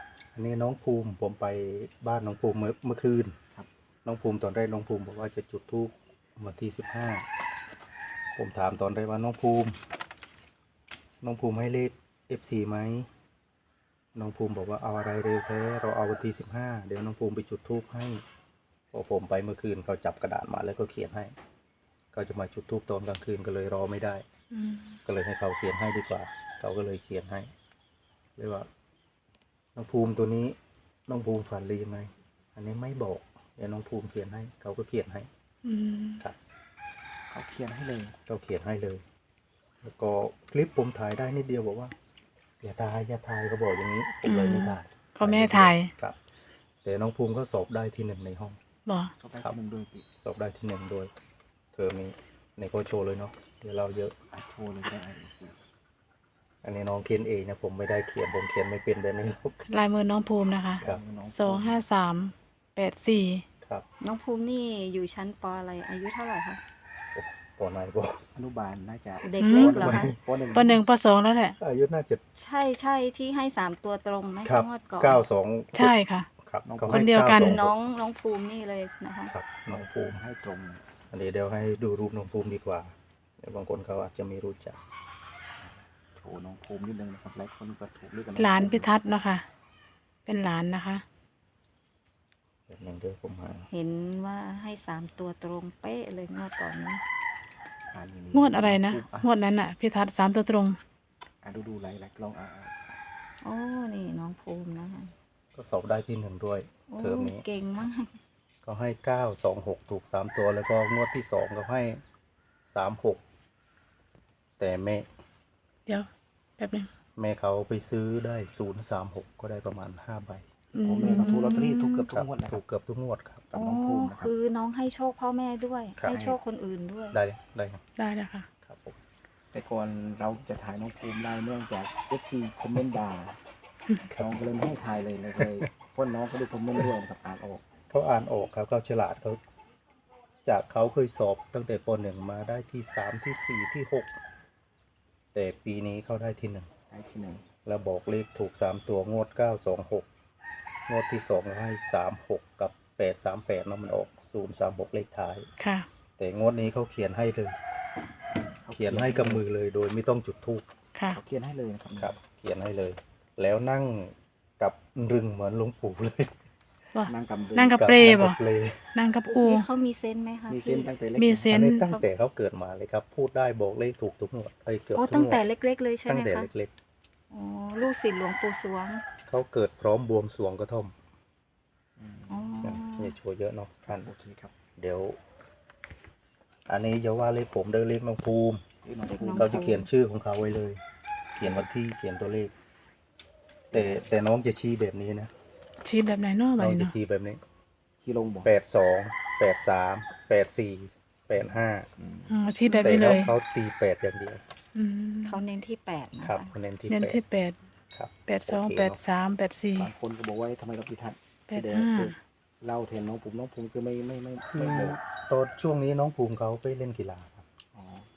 อันนี้น้องภูมิผมไปบ้านน้องภูมิเมื่อเมื่อคืนครับ น้องภูมิตอนแรกน้องภูมิบอกว่าจะจุดธูปวันที่สิบห้าผมถามตอนแรกว่าน้องภูมิ น้องภูมิให้เลขเอฟซีไหมน้องภูมิบอกว่าเอาอะไรเร็วแท้เราเอาวันที่สิบห้าเดี๋ยวน้องภูมิไปจุดธูปให้พอผมไปเมื่อคืนเขาจับกระดาษมาแล้วก็เขียนให้ เขาจะมาจุดธูปตอนกลางคืนก็เลยรอไม่ได้อืมก็เลยให้เขาเขียนให้ดีกว่า เขาก็เลยเขียนให้เลยว่า น้องภูมิตัวนี้น้องภูมิฝันหรือยังไง อันนี้ไม่บอกเดี๋ยวน้องภูมิเขียนให้ เขาก็เขียนให้อืมครับเขาเขียนให้เลยเขาเขียนให้เลย แล้วก็คลิปผมถ่ายได้นิดเดียวบอกว่าอย่าถ่ายอย่าถ่ายเขาบอกอย่างนี้ผมเลยไม่ถ่ายพ่อแม่ถ่ายครับ แต่น้องภูมิก็สอบได้ที่หนึ่งในห้องบอกเขาไปครับหนึ่งโดยปิสอบได้ที่หนึ่งโดย เทอมนี้ในโคชโชว์เลยเนาะเดี๋ยวเราเยอะอาโชว์เลยก็ได้สิอันนี้น้องเขียนเองนะผมไม่ได้เขียนผมเขียนไม่เป็นแบบนี้ครับ ลายมือน้องภูมินะคะครับน้องสองห้าสามแปดสี่ครับน้องภูมินี่อยู่ชั้นปอะไรอายุเท่าไหร่คะปอไหนบอกอนุบาลน่าจะเด็กเล็กเหรอคะปหนึ่งปหนึ่งปสองแล้วแหละอายุน่าจะใช่ใช่ที่ให้สามตัวตรงไหมครับงวดก่อนเก้าสองใช่ค่ะ ครับน้องขาคนเดียวกันให้น้อง926น้องภูมินี่เลยนะคะ ครับน้น้อองงภูภูมิมิให้ตรงอั นนี้เดี๋ยวให้ดูรูปน้องภูมิดีกว่าเดี๋ยวบางคนเขาอาจจะไม่รู้จักโชว์น้องภูมินิดนึงนะครับหลายคนก็ถูกเรียกกันหลานพิทัศน์เนาะคะเป็นหลานนะคะ เดี๋ยวหนึ่งเดี๋ยวผมหาเห็นว่าให้สามตัวตรงเป๊ะเลยงวดก่อนนี้อ่านี่งวดอะไรนะอ่งวดนั้นน่ะพิทัศน์สามตัวตรง อะดูดูหลายหลายกล้องอะอะโอ้นี่น้องภูมินะคะก็สอบได้ที่หนึ่งด้วย โอ้เทอมนี้ เก่งมาก ก็ให้เก้าสองหกถูกสามตัวแล้วก็งวดที่สองก็ให้สามหกแต่แม่ เดี๋ยวแป๊บนึงแม่เขาไปซื้อได้ศูนย์สามหกก็ได้ประมาณห้าใบอืผมเองก็ถูกลอตเตอรี่ทุกเกือบคทุกรับงวดนะคถูรับกเกือบทุกงวดครับกับโอ้น้องภูมินะครับ คือน้องให้โชคพ่อแม่ด้วย ครับ ให้โชคคนอื่นด้วย ได้ได้ครับได้แล้วค่ะ ครับผมแต่ก่อนเราจะถ่ายน้องภูมิได้เนื่องจากเอฟซีคอมเมนต์ด่าครับน้องก็เลยไม่ให้ถ่ายเลยเลยเลยเพราะน้องก็ดูคอมเมนต์ด้วยนะครับอ่านออก เขาอ่านออกครับเขาฉลาดเขาจากเขาเคยสอบตั้งแต่ปหนึ่งมาได้ที่สามที่สี่ที่หกแต่ปีนี้เขาได้ที่หนึ่งได้ที่หนึ่งแล้วบอกเลขถูกสามตัวงวดเก้าสองหกงวดที่สองให้สามหกกับแปดสามแปดเนาะมันออกศูนย์สามหกเลขท้าย ค่ะ แต่งวดนี้เขาเขียนให้เลย เขียนให้กับมือเลยโดยไม่ต้องจุดธูปค่ะ เขาเขียนให้เลยนะครับ ครับ เขียนให้เลย แล้วนั่งกับรึงเหมือนหลวงปู่เลย ว่านั่งกับนั่งกับ เปรบ่ นั่งกับเปรนั่งกับอูพี่เขามีเซนส์ไหมคะมีพี่เส้นตั้งแต่เล็กมีนะเส้อัน นนี้ตั้งแต่เขาเกิดมาเลยครับ พูดได้บอกเลขถูกทุกงวดไอ้ยเกือบโอ้ทุกตั้งงวแต่ดเล็ก ๆ เลยใช่ตั้ไหงมแต่คะเล็กอ๋อลูกศิษย์หลวงปู่สวงๆเขาเกิดพร้อมบวงสรวงกระท่อมอืมอ๋ออย่าโชว์เยอะเนาะท่านโอเคครับเดี๋ยว อันนี้อย่าว่าเลขผมเดินเลขน้องภูมิที่น้องภูมิเขาจะเขียนชื่อของเขาไว้เลย เขียนวันที่เขียนตัวเลข แต่แต่น้องจะชี้แบบนี้นะ ชี้แบบไหนเนาะใบน้องจะเนาะ ชี้แบบนี้ที่ลงบอกแปดสองแปดสามแปดสี่แปดห้าอืมอ๋อชี้แบบแต่นี้เลเขาย เขาตีแปดอย่างเดียวอืมเขาเน้นที่แปดนะครัคะบเขาเน้นที่เน้นแปดที่แปดครับ แปดสองโเคแปดเนาะสามแปดสี่บางคนก็บอกว่าทำไมเราพิทัศน์แปแสดดงห้าคือเล่าแทนน้องภูมิน้องภูมิคือไม่ไม่ไม่อืไม่มบอกตอนช่วงนี้น้องภูมิเขาไปเล่นกีฬาครับ อ๋อ